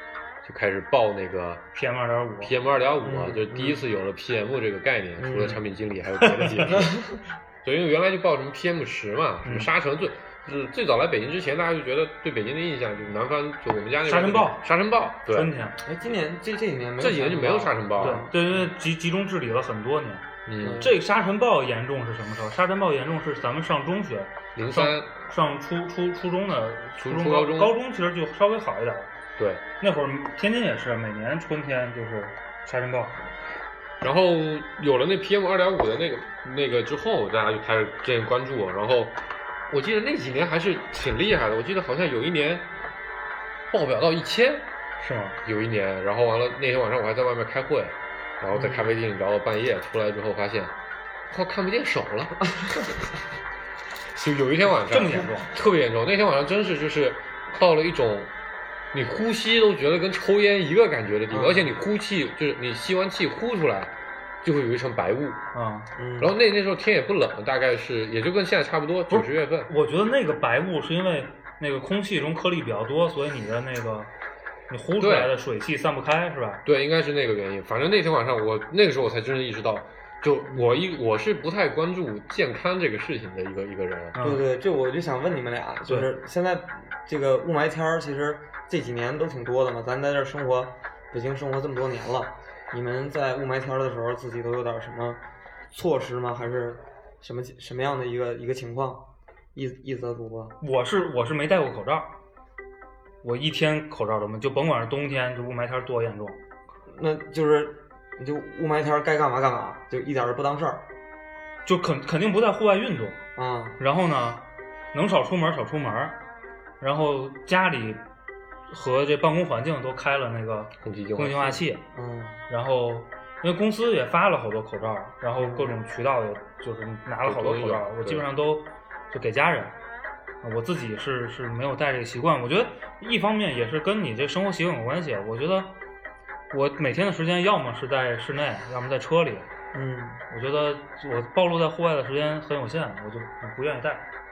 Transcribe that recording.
就开始报那个 PM 二点五 PM 二点五啊嗯，就是第一次有了 PM 这个概念，嗯除了产品经理，还有别的解 释。对，因为原来就报什么 PM 十嘛，什么嗯沙尘最。就是最早来北京之前，大家就觉得对北京的印象就是南方，就我们家那边沙尘暴沙尘暴，对，春天，哎，今年这这几年没有这几年就没有沙尘暴对了。对，因为集集中治理了很多年。嗯，这个沙尘暴严重是什么时候？沙尘暴严重是咱们上中学，零三，上初初初中的初初中初高高中高中其实就稍微好一点了。对，那会儿天津也是，每年春天就是沙尘暴。然后有了那 PM 二点五的那个那个之后，大家就开始渐渐关注。然后我记得那几年还是挺厉害的，我记得好像有一年报表到一千，是吗？有一年。然后完了那天晚上我还在外面开会，然嗯后在咖啡厅里聊到半夜，出来之后发现，靠，看不见手 了。就有一天晚上这么严重，啊特别严重。那天晚上真是就是到了一种你呼吸都觉得跟抽烟一个感觉的地步，嗯而且你呼气就是你吸完气呼出来，就会有一层白雾。啊、嗯，然后那那时候天也不冷，大概是也就跟现在差不多，不九是十月份。我觉得那个白雾是因为那个空气中颗粒比较多，所以你的那个你呼出来的水汽散不开，是吧？对，应该是那个原因。反正那天晚上我那个时候我才真正意识到，就我一我是不太关注健康这个事情的一个一个人。啊嗯、对对，这我就想问你们俩，就是现在这个雾霾天儿，其实这几年都挺多的嘛。咱在这儿生活，北京生活这么多年了，你们在雾霾天儿的时候，自己都有点什么措施吗？还是什么什么样的一个一个情况？一一则主播，我是我是没戴过口罩，我一天口罩都没，就甭管是冬天，就雾霾天多严重，那就是你就雾霾天儿该干嘛干嘛，就一点儿也不当事儿就肯肯定不在户外运动。啊。然后呢，能少出门儿少出门儿，然后家里和这办公环境都开了那个空气净化空气净化器，嗯然后因为公司也发了好多口罩儿，然后各种渠道也就是拿了好多口罩儿都，有我基对本上都就给家人。啊我自己是是没有带这个习惯，我觉得一方面也是跟你这生活习惯有关系。我觉得我每天的时间要么是在室内，要么在车里。嗯，我觉得我暴露在户外的时间很有限，我就不不愿意戴。